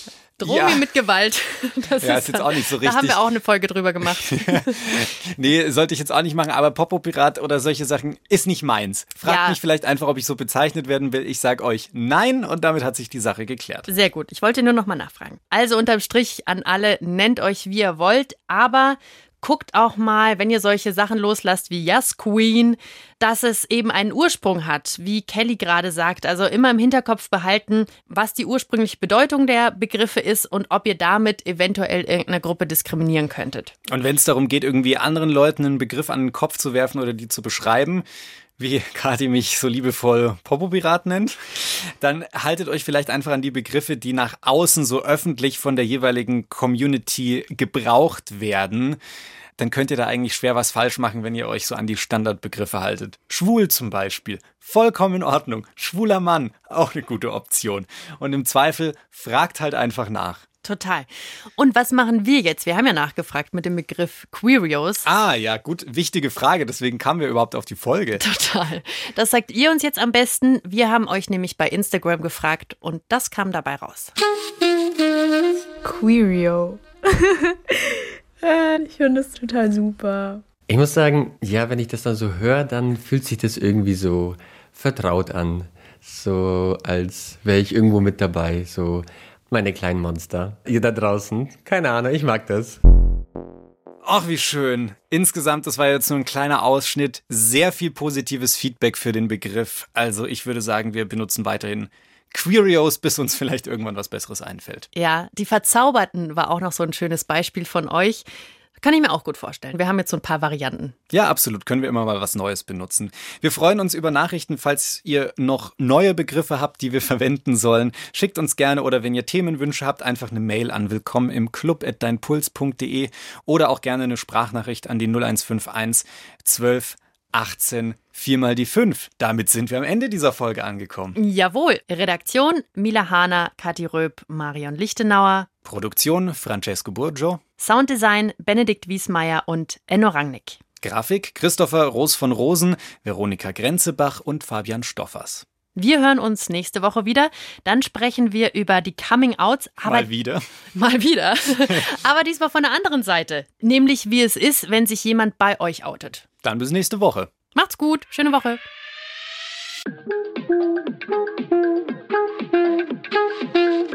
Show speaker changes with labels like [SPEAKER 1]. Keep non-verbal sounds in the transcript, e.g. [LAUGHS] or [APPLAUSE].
[SPEAKER 1] Droh
[SPEAKER 2] Ja.
[SPEAKER 1] mit Gewalt. [LAUGHS] Das
[SPEAKER 2] Ja, ist jetzt auch nicht so
[SPEAKER 1] Da haben
[SPEAKER 2] richtig.
[SPEAKER 1] wir auch eine Folge drüber gemacht. [LAUGHS]
[SPEAKER 2] Nee, sollte ich jetzt auch nicht machen, aber Popo-Pirat oder solche Sachen ist nicht meins. Fragt
[SPEAKER 1] Ja.
[SPEAKER 2] mich vielleicht einfach, ob ich so bezeichnet werden will. Ich sag euch nein und damit hat sich die Sache geklärt.
[SPEAKER 1] Sehr gut. Ich wollte nur noch mal nachfragen. Also unterm Strich an alle, nennt euch wie ihr wollt, aber guckt auch mal, wenn ihr solche Sachen loslasst wie Yes Queen, dass es eben einen Ursprung hat, wie Kelly gerade sagt. Also immer im Hinterkopf behalten, was die ursprüngliche Bedeutung der Begriffe ist und ob ihr damit eventuell irgendeine Gruppe diskriminieren könntet.
[SPEAKER 2] Und wenn es darum geht, irgendwie anderen Leuten einen Begriff an den Kopf zu werfen oder die zu beschreiben, wie Kati mich so liebevoll Popopirat nennt, dann haltet euch vielleicht einfach an die Begriffe, die nach außen so öffentlich von der jeweiligen Community gebraucht werden. Dann könnt ihr da eigentlich schwer was falsch machen, wenn ihr euch so an die Standardbegriffe haltet. Schwul zum Beispiel. Vollkommen in Ordnung. Schwuler Mann. Auch eine gute Option. Und im Zweifel fragt halt einfach nach.
[SPEAKER 1] Total. Und was machen wir jetzt? Wir haben ja nachgefragt mit dem Begriff Queerios.
[SPEAKER 2] Ah, ja, gut, wichtige Frage. Deswegen kamen wir überhaupt auf die Folge.
[SPEAKER 1] Total. Das sagt ihr uns jetzt am besten. Wir haben euch nämlich bei Instagram gefragt und das kam dabei raus.
[SPEAKER 3] Queerio. [LAUGHS] ich finde das total super.
[SPEAKER 4] Ich muss sagen, ja, wenn ich das dann so höre, dann fühlt sich das irgendwie so vertraut an. So als wäre ich irgendwo mit dabei. So meine kleinen Monster. Ihr da draußen, keine Ahnung, ich mag das.
[SPEAKER 2] Ach, wie schön. Insgesamt, das war jetzt nur ein kleiner Ausschnitt. Sehr viel positives Feedback für den Begriff. Also ich würde sagen, wir benutzen weiterhin Queerios, bis uns vielleicht irgendwann was Besseres einfällt.
[SPEAKER 1] Ja, die Verzauberten war auch noch so ein schönes Beispiel von euch. Kann ich mir auch gut vorstellen. Wir haben jetzt so ein paar Varianten.
[SPEAKER 2] Ja, absolut. Können wir immer mal was Neues benutzen. Wir freuen uns über Nachrichten, falls ihr noch neue Begriffe habt, die wir [LAUGHS] verwenden sollen. Schickt uns gerne oder wenn ihr Themenwünsche habt, einfach eine Mail an willkommen im Club at deinpuls.de oder auch gerne eine Sprachnachricht an die 0151 12 18 4 mal die 5. Damit sind wir am Ende dieser Folge angekommen.
[SPEAKER 1] Jawohl. Redaktion Mila Hahner, Kathi Röb, Marion Lichtenauer.
[SPEAKER 2] Produktion Francesco Burgio.
[SPEAKER 1] Sounddesign Benedikt Wiesmeier und Enno Rangnick.
[SPEAKER 2] Grafik Christopher Roos von Rosen, Veronika Grenzebach und Fabian Stoffers.
[SPEAKER 1] Wir hören uns nächste Woche wieder. Dann sprechen wir über die Coming Outs.
[SPEAKER 2] mal wieder. [LAUGHS]
[SPEAKER 1] Mal wieder. [LAUGHS] aber diesmal von der anderen Seite. Nämlich, wie es ist, wenn sich jemand bei euch outet.
[SPEAKER 2] Dann bis nächste Woche.
[SPEAKER 1] Macht's gut. Schöne Woche.